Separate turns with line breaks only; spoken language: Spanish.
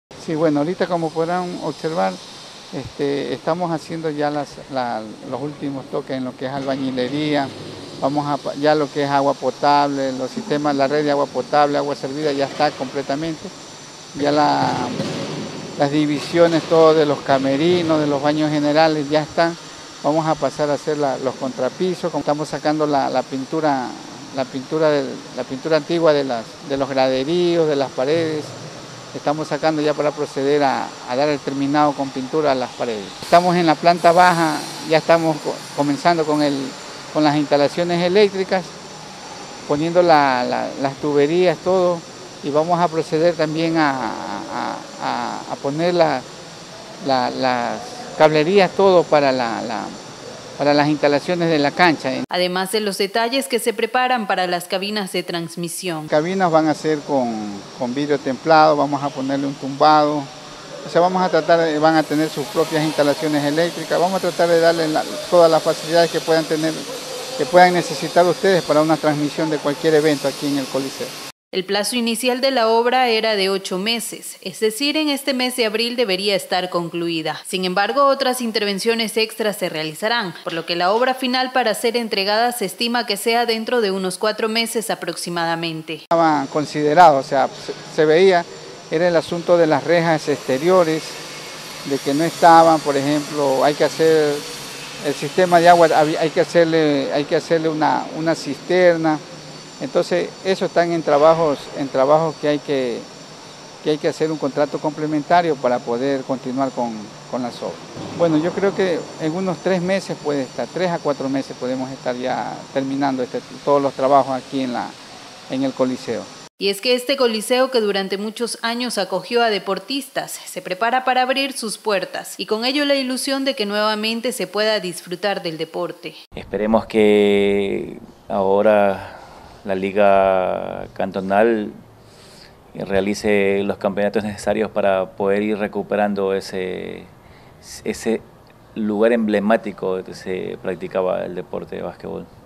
Sí, bueno, ahorita como podrán observar, este, estamos haciendo ya los últimos toques en lo que es albañilería, vamos a, ya lo que es agua potable, los sistemas, la red de agua potable, agua servida ya está completamente, ya la las divisiones, todo de los camerinos, de los baños generales ya están. Vamos a pasar a hacer los contrapisos, estamos sacando la, pintura, la pintura, la pintura antigua de, las, de los graderíos, de las paredes. Estamos sacando ya para proceder a, dar el terminado con pintura a las paredes. Estamos en la planta baja, ya estamos comenzando con, el, con las instalaciones eléctricas, poniendo las tuberías, todo, y vamos a proceder también a, poner las cablerías, todo para, para las instalaciones de la cancha.
Además de los detalles que se preparan para las cabinas de transmisión.
Cabinas van a ser con, vidrio templado, vamos a ponerle un tumbado, o sea, vamos a tratar, van a tener sus propias instalaciones eléctricas, vamos a tratar de darle todas las facilidades que puedan tener, que puedan necesitar ustedes para una transmisión de cualquier evento aquí en el Coliseo.
El plazo inicial de la obra era de ocho meses, es decir, en este mes de abril debería estar concluida. Sin embargo, otras intervenciones extras se realizarán, por lo que la obra final para ser entregada se estima que sea dentro de unos cuatro meses aproximadamente.
Estaba considerado, o sea, se veía, era el asunto de las rejas exteriores, de que no estaban, por ejemplo, hay que hacer el sistema de agua, hay que hacerle, hay que hacerle una, una cisterna, entonces, eso están en trabajos, en trabajos que hay que, que hay que hacer un contrato complementario para poder continuar con, con las obras. Bueno, yo creo que en unos tres meses puede estar, tres a cuatro meses podemos estar ya terminando este, todos los trabajos aquí en, la, en el Coliseo.
Y es que este coliseo que durante muchos años acogió a deportistas se prepara para abrir sus puertas y con ello la ilusión de que nuevamente se pueda disfrutar del deporte.
Esperemos que ahora la liga cantonal realice los campeonatos necesarios para poder ir recuperando ese, ese lugar emblemático donde se practicaba el deporte de básquetbol.